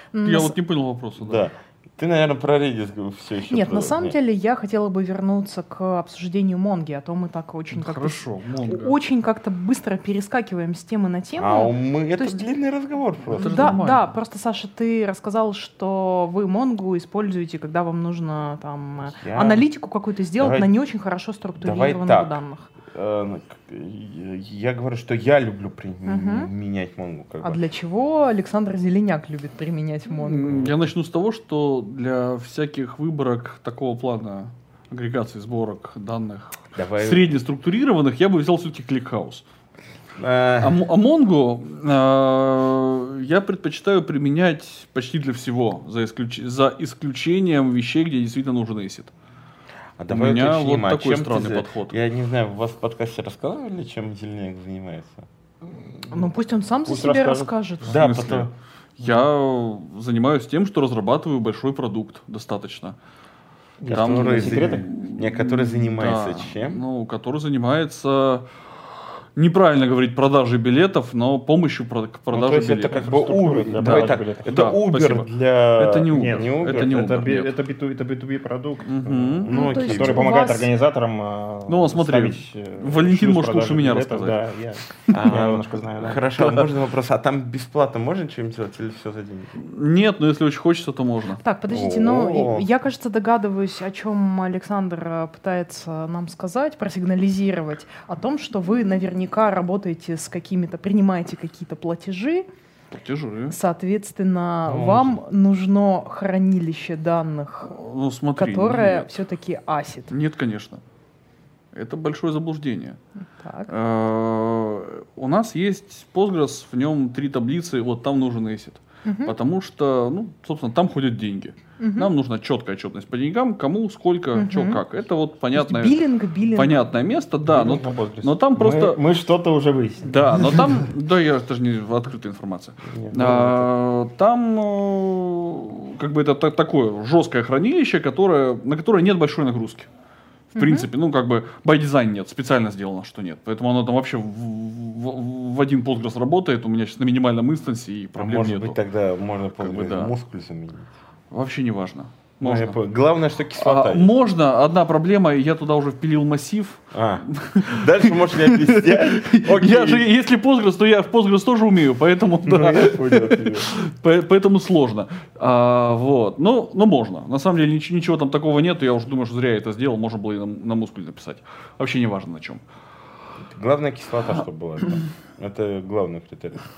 Я На вот не понял вопроса. да. Да. Ты, наверное, про Redis все еще. Нет, на самом деле я хотела бы вернуться к обсуждению Монги, а то мы так Ну, очень как-то Хорошо, Монго. очень как-то быстро перескакиваем с темы на тему. А мы, это есть- длинный разговор Это просто. же да, нормально. да, просто, Саша, ты рассказал, что вы Монгу используете, когда вам нужно там э, Я- аналитику какую-то сделать Давай- на не очень хорошо структурированных так. данных. Э, к- Я говорю, что я люблю при- Мгм. менять мангу. Как А бы. для чего Александр Зеленяк любит применять Монгу? М, Я начну с того, что для всяких выборок такого плана агрегации, сборок данных, Давай. среднеструктурированных, я бы взял все-таки кликхаус. Э, А Мо- а Монгу э, я предпочитаю применять почти для всего, за, исключ- за исключением вещей, где действительно нужен ACID. А давай У меня уточним, вот а такой чем ты странный за- подход. Я не знаю, у вас в подкасте рассказывали, чем Зеленяк занимается? Ну пусть он сам за Пусть себя расскажет. расскажет. В Да, смысле? потом- Я занимаюсь тем, что разрабатываю большой продукт достаточно. Там Который есть за- Не, который занимается Да, чем? Ну, который занимается, неправильно говорить, продажей билетов, но помощью про- к Ну, то продаже есть это билетов. как бы Uber. для Давай продажи так, билетов. это Да, спасибо. Uber для... Это не Uber. Нет, Не Uber. это не это Uber, би- нет. это B2- это B2B продукт, Мгм. Ну, Ну, то окей. есть который у помогает вас- организаторам. э, Ну, смотри, ставить, э, Валентин шлюз может лучше продажи меня билетов. рассказать. Да, я- я А, немножко знаю. да. Хорошо, а можно вопрос, а там бесплатно можно что-нибудь делать или все за деньги? Нет, но если очень хочется, то можно. Так, подождите, но О. и- я, кажется, догадываюсь, о чем Александр э, пытается нам сказать, просигнализировать, о том, что вы наверняка работаете с какими-то, принимаете какие-то платежи, Платежи. соответственно, Ну, вам нужно хранилище данных, Ну, смотри. которое Нет, все-таки асит. Нет, конечно. Это большое заблуждение. Так. Э, у нас есть Postgres, в нем три таблицы, вот там нужен ACID. Мгм. Потому что, ну, собственно, там ходят деньги. Мгм. Нам нужна четкая отчетность по деньгам, кому, сколько, Мгм. что, как. Это вот То есть понятное, Биллинг, биллинг. понятное место, да. Но, Нужно Postgres. но там просто... Мы, мы что-то уже выяснили. Да, но там... Да, я даже не открытая информация. Нет, ну, А, Там э, как бы это та- такое жесткое хранилище, которое, на которое нет большой нагрузки. В Мгм. принципе, ну как бы by design нет, специально сделано, что нет. Поэтому оно там вообще в, в- в один Postgres работает, у меня сейчас на минимальном инстансе и А проблем может нету. быть, тогда можно Как бы Postgres да. мускуль заменить. Вообще не важно. Ну, Можно. я понял. Главное, что кислота. А, есть. можно, одна проблема, я туда уже впилил массив. А. Дальше можешь не объяснять. Окей. Я же, если Postgres, то я в Postgres тоже умею, поэтому Ну, да. я понял тебя. По- Поэтому сложно. А, вот. Ну, но можно. На самом деле нич- ничего там такого нет. Я уже думаю, что зря я это сделал. Можно было и на, на мускуле написать. Вообще не важно на чем. Главное, кислота, чтобы была. там. Это главный критерий.